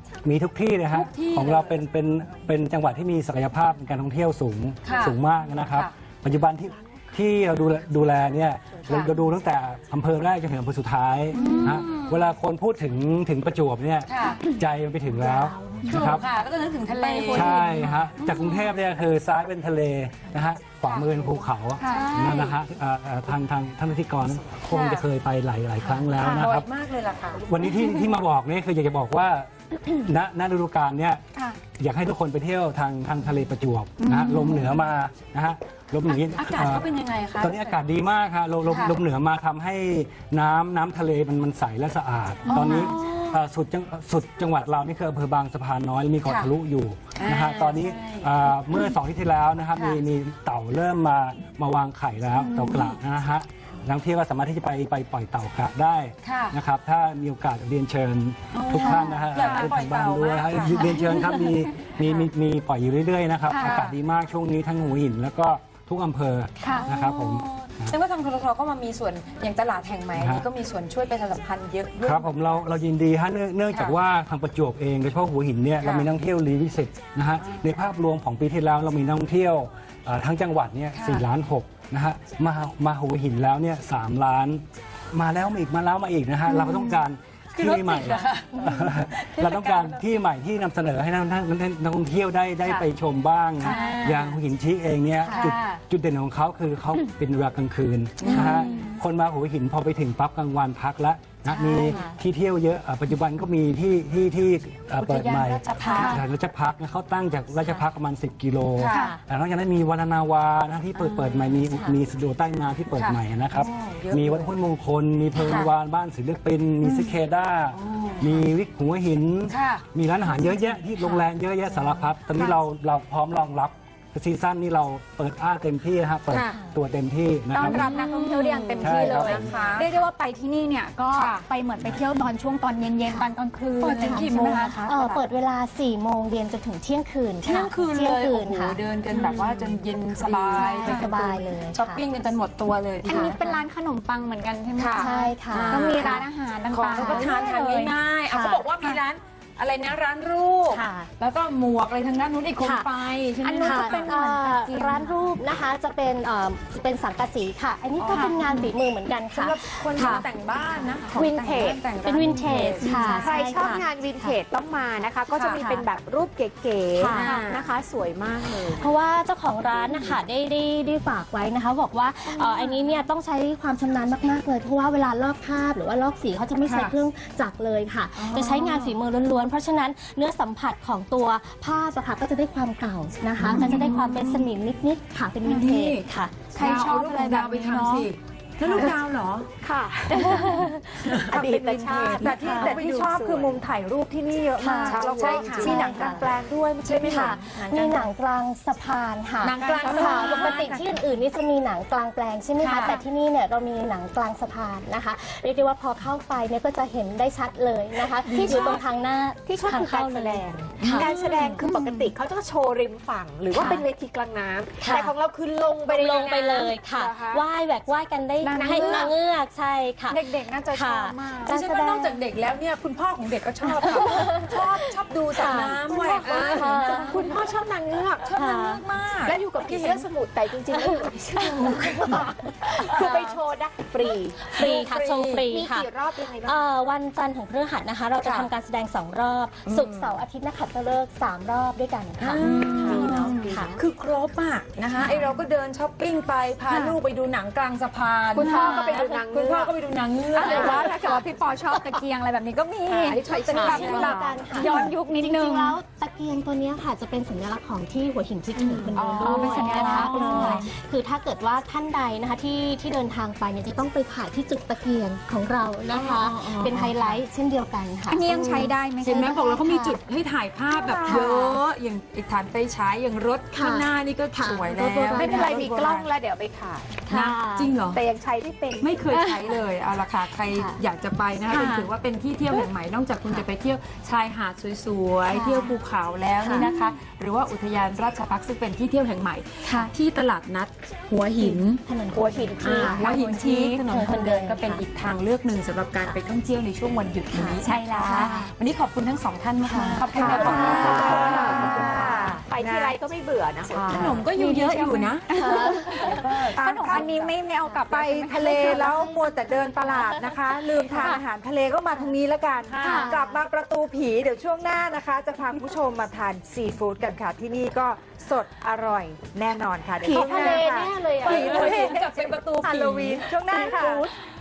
มีทุกที่เลยฮะทุกที่ของเราเลยเป็นเป็นเป็นจังหวัดที่มีศักยภาพในการท่องเที่ยวสูงค่ะสูงมากนะครับ ค่ะปัจจุบันที่ที่เราดูแลดูแลเนี่ยเราค่ะเราดูตั้งแต่อำเภอแรกจนถึงอำเภอสุดท้ายฮะเวลาคนพูดถึงถึงประจวบเนี่ยค่ะ ใจมันไปถึงแล้ว ถูนะกครับ ค่ะก็จะนึกถึงทะเลใช่ฮะจากกรุงเทพเนี่ยคือซ้ายเป็นทะเลนะฮะขวามือเป็นภูเขาค่ะนั่นนะฮะเอ่อเอ่อทางทางท่านพิธีกรคงจะเคยไปหลายหลายครั้งแล้วนะบ่อครับ ยมากเลยล่ะค่ะ วันนี้ที่ที่มาบอกเนี่ยคืออยากจะบอกว่าณณฤดูกาลเนี่ยค่ะอยากให้ทุกคนไปเที่ยวทางทางทะเลประจวบนะฮะลมเหนือมานะฮะลมเหนืออากาศเขาเป็นยังไงคะตอนนี้อากาศดีมากฮะลมลมค่ะลมเหนือมาทำให้น้ำน้ำทะเลมันมันใสและสะอาด ตอนนี้ เอ่อสุดจังสุดจังหวัดเรานี่คืออำเภอบางสะพานน้อยมีเกาะค่ะทะลุอยู่นะฮะอ่าตอนนี้ใช่เอ่อเมื่อสองอาที่ที่แล้วนะครับมีค่ะมีเต่าเริ่มมามาวางไข่แล้วเต่ากระนะฮะนักท่องเที่ยวก็สามารถที่จะไปไปปล่อยเต่ากระได้ค่ะ นะครับถ้ามีโอกาสเรียนเชิญทุกท่านนะฮะอยากไปปล่อยทางบ้านเต่าด้วยมากฮะค่ะ เรียนเชิญครับมีมีมีมีปล่อยอยู่เรื่อยๆนะครับค่ะ อากาศดีมากช่วงนี้ทั้งหัวหินแล้วก็ทุกอำเภอค่ะ นะครับผมแส ดงว่าทางททก็มามีส่วนอย่างตลาดแห่งใหม่ฮะนี่ก็มีส่วนช่วยประชาสัมพันธ์เยอะด้วย ครับผมเราเรายินดีฮะเนื่องเนื่องจากค่ะว่าทางประจวบเองโดยเฉพาะหัวหินเนี่ยค่ะเรามีนักท่องเที่ยวรีวิสิตนะฮะในภาพรวมของปีที่แล้วเรามีนักท่องเที่ยวเอ่อทั้งจังหวัดเนี่ยค่ะสี่ล้านหกนะฮะมามาหัวหินแล้วเนี่ยสามล้าน มาแล้วมาอีกมาแล้วมาอีกนะฮะเราก็ต้องการ คือรถที่ใหม่ติดเหรอคะ เราต้องการที่ใหม่ที่นำเสนอให้นักนักนักนักท่องเที่ยวได้ได้ค่ะไปชมบ้างนะค่ะอย่างหัวหินชี้เองเนี่ยค่ะ จุดจุดเด่นของเขาคือเขาเป็นเวลากลางคืนนะฮะ คนมาหัวหินพอไปถึงปั๊บกลางวันพักแล้วนะมีที่เที่ยวเยอะอะปัจจุบันก็มีที่ที่ที่เอ่อเปิดใหม่อุทยานราชพักษ์จากราชพักษ์นะเขาตั้งจากราชพักษ์ประมาณ 10 กิโล ค่ะ แต่นอกจากนั้นมีวันนาวานะที่เปิดเปิดใหม่มีมีสตูดิโอใต้น้ำที่เปิดค่ะใหม่นะครับ โอ้เยอะ มีวัดพุทธมงคล มีเพลินค่ะวานบ้านศิลปิน มีซิเคด้า มีวิกหัวหิน ค่ะ มีร้านอาหารเยอะแยะที่โรงแรมเยอะแยะสารพัดตอนนี้เราเราพร้อมรองรับ ซีซั่นนี้เราเปิดอ้าเต็มที่นะฮะเปิดค่ะ ตัวเต็มที่นะต้คอรันบรับนักท่องเที่ยวได้อย่างเต็มที่ใช่เลครับ ยนะคะ เรียกได้ว่าไปที่นี่เนี่ยก็ค่ะ ไปเหมือนไปเที่ยวตอนช่วงตอนเย็นๆตอนกลางคืนเปิดถึงกี่โมงใช่ไหคะ เอ่อเปิดเวลา 4 โมงเย็นจนถึงเที่ยงคืนค่ะเที่ยงคืนเที่เลยยงคืโอ้นโหค่ะเดินกันแบบว่าจนเย็นสบายใช่สบายเลยค่ะช้อปปิ้งกันจนหมดตัวเลยอันนี้เป็นร้านขนมปังเหมือนกันใช่ไหมค่ะคะใช่ค่ะอ่าก็มีร้านอาหารต่างๆของรับประทานทานง่ายๆเอาค่ะเขาบอกว่ามีร้าน อะไรนะร้านรูป ค่ะ แล้วก็หมวกอะไรทางด้านนู้นอีกคนค่ะไปใช่ไหมอันนู้นคะ ก็เป็นเอ่อจีนร้านรูปนะคะจะเป็นเอ่อเป็นสังกะสีค่ะ อันนี้ก็เป็นงานฝีมือเหมือนกันค่ะสำหรับคนค่ะ แต่งบ้านนะของวินเทจ แต่งบ้าแต่งร้า เป็นวินเทจค่ะ ใครชอบใช่ค่ะงานวินเทจต้องมานะคะ ก็จะมีค่ะเป็นแบบรูปเก๋ค่ะ ๆนะคะ สวยมากเลย เพราะว่าเจ้าของร้านนะคะได้ได้ได้ฝากไว้นะคะ บอกว่าเอ่ออันนี้เนี่ยต้องใช้ความชำนาญมากๆเลยเพราะว่าเวลาลอกภาพหรือว่าลอกสีเขาจะไม่ใช้ค่ะเครื่องจักรเลยค่ะ จะใช้งานฝีมือล้วนๆเพราะฉะนั้นเนื้อสัมผัสของตัวภาพอะค่ะก็จะได้ความเก่านะคะก็จะได้ความเป็นสนิมนิดๆค่ะเป็นวินเทจค่ะ ใครชอบอะไรแบบไปนี้เนาะทำสิ แล้วลูกดาวเหรอ ค่ะ อดีตชาติแต่ที่แต่ที่ชอบคือมุมถ่ายรูปที่นี่เยอะมากค่ะแล้วใช่ก็ค่ะมีหนังกลางแปลงด้วยใช่ไหมค่ะคะมีหนังกลางสะพานค่ะหนังกลางสะพานค่ะปกติที่อื่นๆนี่จะมีหนังกลางแปลงใช่ไหมคะค่ะแต่ที่นี่เนี่ยเรามีหนังกลางสะพานนะคะเรียกได้ว่าพอเข้าไปเนี่ยก็จะเห็นได้ชัดเลยนะคะที่อยู่ตรงทางหน้าที่ชอบทางคือการแสดงค่ะการแสดงคือปกติเขาจะโชว์ริมฝั่ง หรือว่าค่ะเป็นเวทีกลางน้ำค่ะแต่ของเราคือลงไปในลงไปเลยค่ะเหรอคะว่ายแหวกว่ายกันได้นางเงือกให้นางเงือกใช่ค่ะ เด็กๆน่าจะชอบมาก ดิฉันว่านอกจากเด็กแล้วเนี่ยคุณพ่อของเด็กก็ชอบค่ะชอบชอบดูสัตว์น้ำแหวกว่ายค่ะคุณพ่อชอบนางเงือกชอบนางเงือกมาก และอยู่กับผีเสื้อสมุทรแต่จริงๆแล้วอยู่กับผีเสื้อสมุทรคือไปโชว์ได้ฟรีฟรีค่ะชมฟรีมีค่ะ กี่รอบยังไงบ้าง เอ่อวันจันทร์ถึงพฤหัสนะคะ เราจะค่ะ ทำการแสดง 2 รอบ ศุกร์เสาร์อาทิตย์นักขัตฤกษ์สามรอบด้วยกันค่ะดีเนาะค่ะ คือครบอะนะคะไอเราก็เดินช้อปปิ้งไปพาลูกไปดูหนังกลางสะพานคุณพ่อก็ไปดูหนังคุณพ่อก็ไปดูหนังเงือกหรือว่า ถ้าเกิดว่าพี่ปอชอบตะเกียงอะไรแบบนี้ก็มีอันนี้ใช้ฉากเช่นเดียวกันค่ะย้อนยุคนิดจนึริงง ๆแล้วตะเกียงตัวเนี้ยค่ะจะเป็นสัญลักษณ์ของที่หัวหินที่ถนนคนเดินอ๋อเป็นสัญลักษณ์เป็นสัญลักษณ์คือถ้าเกิดว่าท่านใดนะคะที่ที่เดินทางไปเนี่ยจะต้องไปผ่านที่จุดตะเกียงของเรานะคะ เป็นไฮไลท์เช่นเดียวกันค่ะ อันนี้ยังใช้ได้ไหมคะ เห็นไหมบอกแล้วเขามีจุดให้ถ่ายภาพแบบเยอะอย่างไอ้ฐานไฟฉายอย่างรถข้างหน้านี่ก็สวยแล้ว ไม่เป็นไรมีกล้องแล้วเดี๋ยวไปขายนะจริงเหรอ แต่ยังใช้ไม่เป็น ไม่เคยใช้เลยเอาละค่ะใครค่ะอยากจะไปนะคะค่ะเป็นถือว่าเป็นที่เที่ยวแห่งใหม่นอกจากคุณจะไปเที่ยวชายหาดสวยๆ ค่ะเที่ยวภูเขาแล้วนี่นะคะ หรือว่าอุทยานราชพักษ์ซึ่งเป็นที่เที่ยวแห่งใหม่ ค่ะ ที่ตลาดนัดหัวหินถนนหัวหินอ่าหัวหินที่ถนนคนเดินค่ะก็เป็นอีกทางเลือกหนึ่งสำหรับการไปท่องเที่ยวในช่วงวันหยุดนี้ใช่แล้วนะคะวันนี้ขอบคุณทั้งสองท่านมากๆขอบคุณขอบคุณนะค่ะคะไป ที่ไรก็ไม่เบื่อนะคะขนมก็อยู่เยอะอยู่นะขนมอันนี้ไม่ไม่เอากลับไปใช่หมคทะเลแล้วมัวแต่เดินตลาดนะคะ ลืมทานอาหารทะเลก็มาทางนี้แล้วกันค่ะกลับมาประตูผีเดี๋ยวช่วงหน้านะคะ จะพาคุณผู้ชมมาทานซีฟู้ดกันค่ะที่นี่ก็สดอร่อยแน่นอนค่ะเดี๋ยวผีช่วงหทะน้าเลค่ะแน่เลยอะผีทะเลกับเป็นประตูฮาโลวีนช่วงหน้าค่ะ